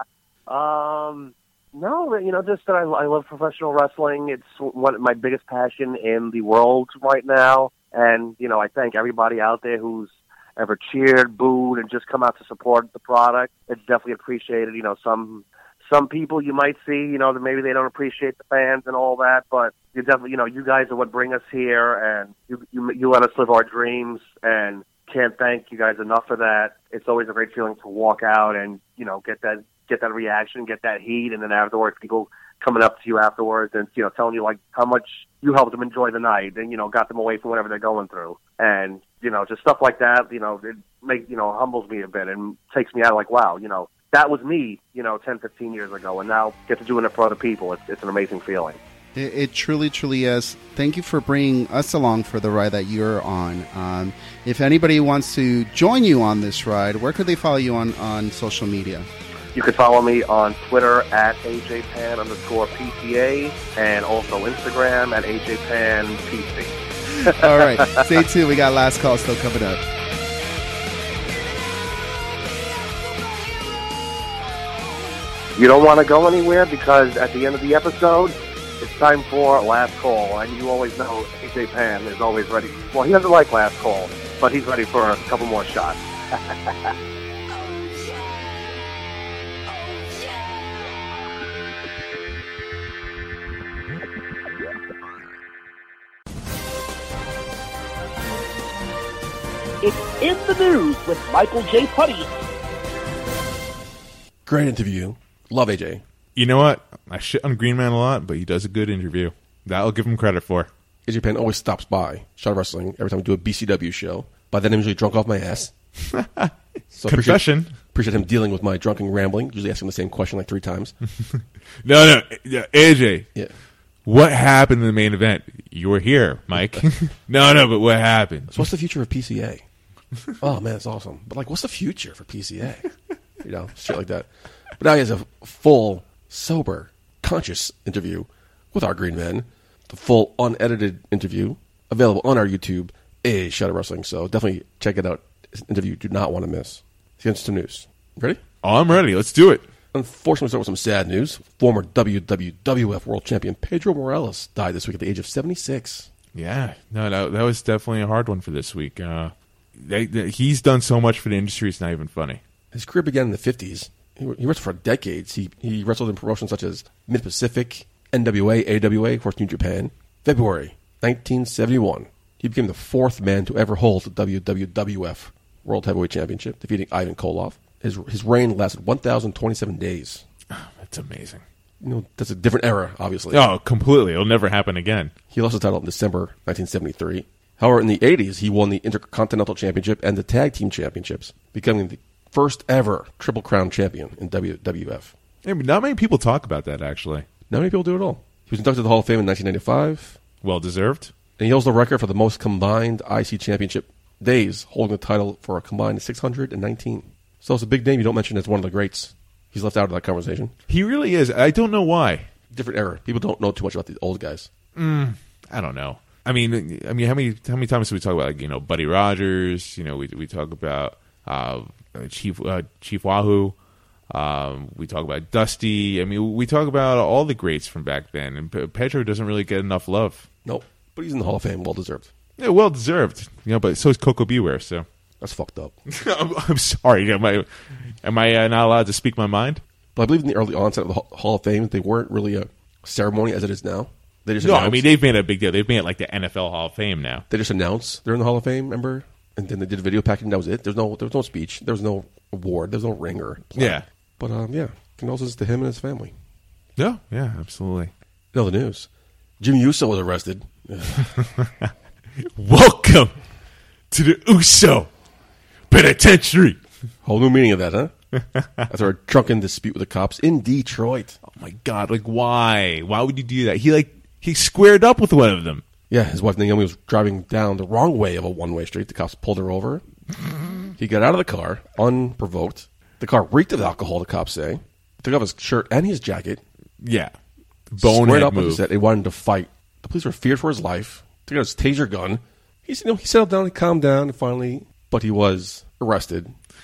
um, no, you know, just that I, I love professional wrestling. It's one my biggest passion in the world right now, and you know, I thank everybody out there who's ever cheered, booed, and just come out to support the product. It's definitely appreciated. You know, some some people you might see, you know, that maybe they don't appreciate the fans and all that, but you definitely, you know, you guys are what bring us here, and you you, you let us live our dreams, and can't thank you guys enough for that. It's always a great feeling to walk out and you know get that get that reaction, get that heat, and then afterwards people coming up to you afterwards and you know telling you like how much you helped them enjoy the night and you know got them away from whatever they're going through, and you know just stuff like that. You know it make you know humbles me a bit and takes me out like wow, you know that was me, you know, ten fifteen years ago, and now get to doing it for other people. It's it's an amazing feeling. It, it truly, truly is. Thank you for bringing us along for the ride that you're on. Um, if anybody wants to join you on this ride, where could they follow you on, on social media? You can follow me on Twitter at AJPan underscore PTA and also Instagram at AJPanPC. All right, stay tuned. We got last call still coming up. You don't want to go anywhere because at the end of the episode, it's time for Last Call. And you always know AJ Pan is always ready. Well, he doesn't like Last Call, but he's ready for a couple more shots. It's in the news with Michael J. Putty. Great interview. Love AJ. You know what? I shit on Green Man a lot, but he does a good interview. That'll give him credit for. AJ Penn always stops by Shot of Wrestling every time we do a BCW show. By then, I'm usually drunk off my ass. So I Confession. Appreciate, appreciate him dealing with my drunken rambling. Usually ask him the same question like three times. No, no, yeah, AJ. Yeah. What happened in the main event? You were here, Mike. no, no, but what happened? So what's the future of PCA? oh man, it's awesome. But like, what's the future for PCA? you know, shit like that. But now he has a full, sober, conscious interview with our Green Men. The full, unedited interview available on our YouTube is Shadow Wrestling. So definitely check it out. It's an interview you do not want to miss. Let's get into some news. Ready? Oh, I'm ready. Let's do it. Unfortunately, we start with some sad news. Former WWWF World Champion Pedro Morales died this week at the age of 76. Yeah, no, that, that was definitely a hard one for this week. Uh, they, they- he's done so much for the industry; it's not even funny. His career began in the 50s. He, he wrestled for decades. He, he wrestled in promotions such as Mid Pacific, NWA, AWA, of course, New Japan. February 1971, he became the fourth man to ever hold the WWWF World Heavyweight Championship, defeating Ivan Koloff. His, his reign lasted 1,027 days. That's amazing. You know, that's a different era, obviously. Oh, completely. It'll never happen again. He lost the title in December 1973. However, in the 80s, he won the Intercontinental Championship and the Tag Team Championships, becoming the first ever Triple Crown champion in WWF. I mean, not many people talk about that, actually. Not many people do at all. He was inducted to the Hall of Fame in 1995, Well deserved. and he holds the record for the most combined IC championship days, holding the title for a combined 619. So it's a big name you don't mention as one of the greats. He's left out of that conversation. He really is. I don't know why. Different era. People don't know too much about the old guys. I don't know. I mean, I mean, how many how many times do we talk about like you know Buddy Rogers? You know, we we talk about uh, Chief uh, Chief Wahoo. Um, we talk about Dusty. I mean, we talk about all the greats from back then, and Pe- Pedro doesn't really get enough love. Nope. But he's in the Hall of Fame, well deserved. Yeah, well deserved. You know, but so is Coco Beware. So That's fucked up. I'm, I'm sorry. Am I am I uh, not allowed to speak my mind? But I believe in the early onset of the Hall- Hall of Fame, they weren't really a ceremony as it is now. They just No, I announced- mean they've made a big deal. They've made it like the NFL Hall of Fame now. they just announced they're in the Hall of Fame, remember? And then they did a video package, and that was it. There's no, there was no speech, there was no award, there's no ring or plaque. Yeah. But um, yeah, condolences to him and his family. No, yeah, absolutely. No, the news: Jimmy Uso was arrested. Welcome to the Uso Penitentiary. Whole new meaning of that, huh? After a drunken dispute with the cops in Detroit. Oh my god! Like, why? Why would you do that? He like he squared up with one of them. Yeah, his wife Naomi was driving down the wrong way of a one-way street. The cops pulled her over. He got out of the car unprovoked. The car reeked of alcohol. The cops say took off his shirt and his jacket. Yeah, squared bonehead up and move. said they wanted to fight. The police were feared for his life. Took out his taser gun. He, you know, he settled down, he calmed down, and finally, but he was arrested.